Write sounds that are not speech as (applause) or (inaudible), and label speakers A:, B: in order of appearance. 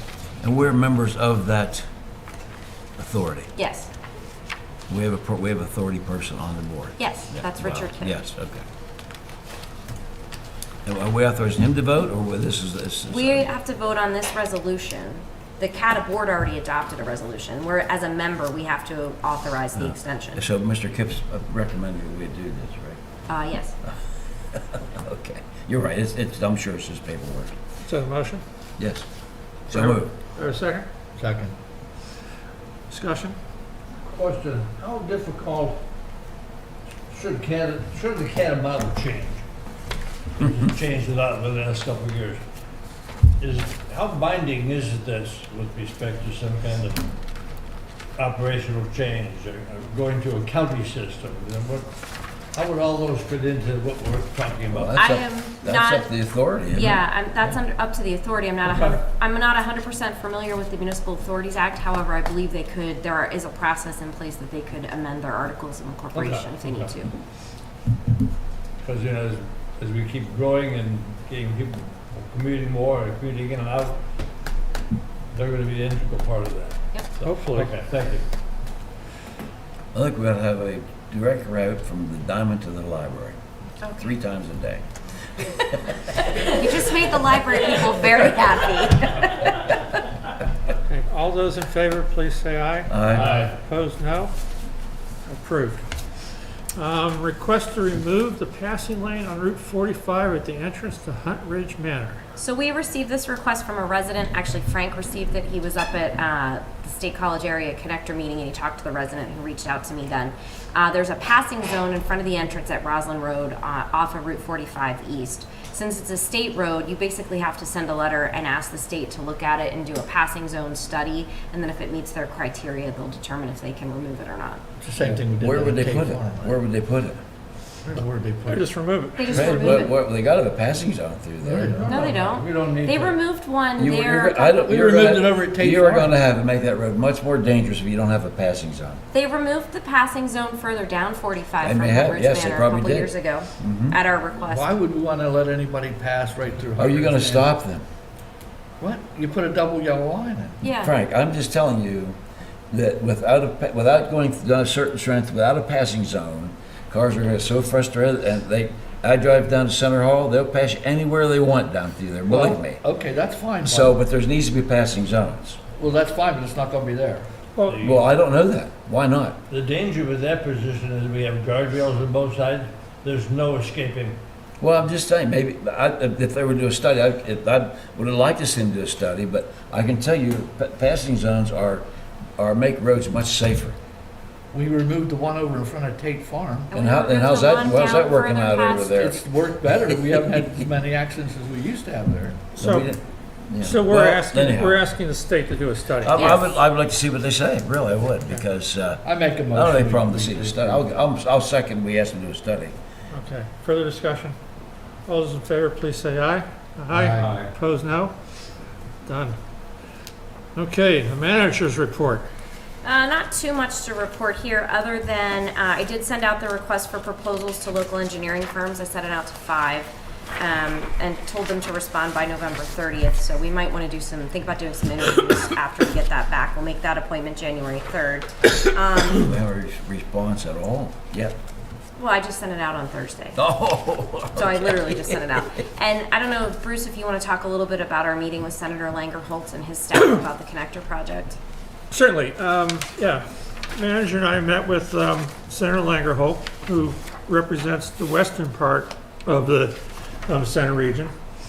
A: And we're members of that authority.
B: Yes,
A: We have a, per- we have authority person on the board.
B: yes,
A: Yeah,
B: that's
A: wow,
B: Richard Kidd.
A: Yes, okay. And Are we authorizing him to vote, or we- this is, this is? uh,
B: We have to vote on this resolution. The CATA board already adopted a resolution, where as a member, we have to authorize the extension.
A: So Mr. Kipps uh, recommended we do this, right?
B: Uh, yes.
A: Okay, you're right, (laughs) it's, it's, I'm sure it's just paperwork.
C: Is that a motion?
A: Yes. So moved.
C: Or a second?
D: Second.
C: Discussion?
D: Question, how difficult should CAD, should the CAD model (laughs) change? Change a lot within the last couple of years. Is, how binding is this with respect to some kind of operational change or or going to a county system? Then what, how would all those fit into what we're talking
A: Well,
D: about?
A: that's
B: I
A: up-
B: am
A: That's up
B: not-
A: to the authority, isn't it?
B: Yeah, I'm, that's under, up to the authority. I'm not a hundred,
D: Okay.
B: I'm not hundred percent familiar with the Municipal Authorities Act. However, I believe they could, there are- is a process in place that they could amend their articles of incorporation if they need
D: okay.
B: to.
D: Because, you know, as, as we keep growing and getting people commuting more and commuting in and out, they're gonna be an integral part of that.
B: Yep.
D: So,
C: Hopefully.
D: Okay, thank you.
A: I think we're gonna have a direct route from the diamond to the library, three times a day.
B: You just made the library people very happy.
C: Okay, all those in favor, please say aye.
A: Aye.
D: Aye.
C: Opposed, no? Approved. Um, request to remove the passing lane on Route forty-five at the entrance to Hunt Ridge Manor.
B: So we received this request from a resident, actually Frank received it, he was up at uh, the State College Area Connector meeting and he talked to the resident who reached out to me then. Uh, There's a passing zone in front of the entrance at Roslyn Road uh, off of Route 45 East. Since it's a state road, you basically have to send a letter and ask the state to look at it and do a passing zone study, and then if it meets their criteria, they'll determine if they can remove it or not.
E: It's the same thing we did.
A: Where
E: on
A: would they
E: Cave
A: put it?
E: Farm, right?
A: Where would they put it?
E: Where would they put it?
C: Just remove it.
B: They just
A: Right,
B: remove
A: what,
B: it.
A: what, they gotta have a passing zone through there.
B: No, they don't.
D: We don't need
B: They
D: that.
B: removed one
A: You-
B: there.
A: you're-
B: a
A: I
B: couple
A: don't-
E: We
A: you're gonna-
E: removed it over at Tate
A: You're
E: Farm.
A: gonna have, make that road much more dangerous if you don't have a passing zone.
B: They removed the passing zone further down 45
A: And
B: from
A: they have-
B: Hubbard's
A: yes, they
B: Manor a
A: probably
B: couple
A: did. Mm-hmm.
B: years ago at our request.
E: Why would we want to let anybody pass right through?
A: Are you
E: Harvard's
A: gonna
E: land?
A: stop them?
E: What? You put a double yellow line in.
B: Yeah.
A: Frank, I'm just telling you that without a, pa- without going down a certain strength, without a passing zone, cars are gonna be so frustrated and they, I drive down to Center Hall, they'll pass you anywhere they want down through there, believe me.
E: Okay, that's fine.
A: So,
E: Bob.
A: but there needs to be passing zones.
E: Well, that's fine, but it's not going to be there.
C: Well,
D: The-
A: Well, I don't know that. Why not?
D: The danger with that position is we have guardrails on both sides, there's no escaping.
A: Well, I'm just saying, maybe, I, if they were to do a study, I, if, I would have liked to see them do a study, but I can tell you, pa- passing zones are, are, make roads much safer.
E: We removed the one over in front of Tate Farm.
A: And how-
B: we
A: and how's
B: removed the
A: that-
B: one
A: how's
B: down
A: that working
B: further
A: out over
B: past-
A: there?
E: It's worked better. We haven't had as many accidents as we used to have there.
A: And we
C: so,
A: didn't- yeah.
C: so we're
A: Well,
C: asking,
A: anyhow.
C: we're asking the state to do a study.
A: I, I
B: Yes.
A: would, I would like to see what they say, really, I would, because, uh,
E: I make a motion.
A: I don't have any
E: we-
A: problem to
E: we-
A: see the study. I'll, I'll, I'll second we ask them to do a study.
C: Okay, further discussion? All those in favor, please say aye.
E: Aye.
C: Opposed, no? Done. Okay, the manager's report.
B: Uh, not too much to report here, other than uh, I did send out the request for proposals to local engineering firms. I sent it out to five um, and told them to respond by November 30th. So we might want to do some, think about doing some interviews after we get that back. We'll make that appointment January 3rd.
A: We haven't re- response at all yet. (laughs)
B: Well, I just sent it out on Thursday.
A: Oh,
B: So I literally just sent it out. And I don't know, Bruce, if you want to talk a little bit about our meeting with Senator Langer Holtz and his staff about the connector project?
C: Certainly, um, yeah. Manager and I met with, um, Senator Langerholt, who represents the western part of the, um, center region,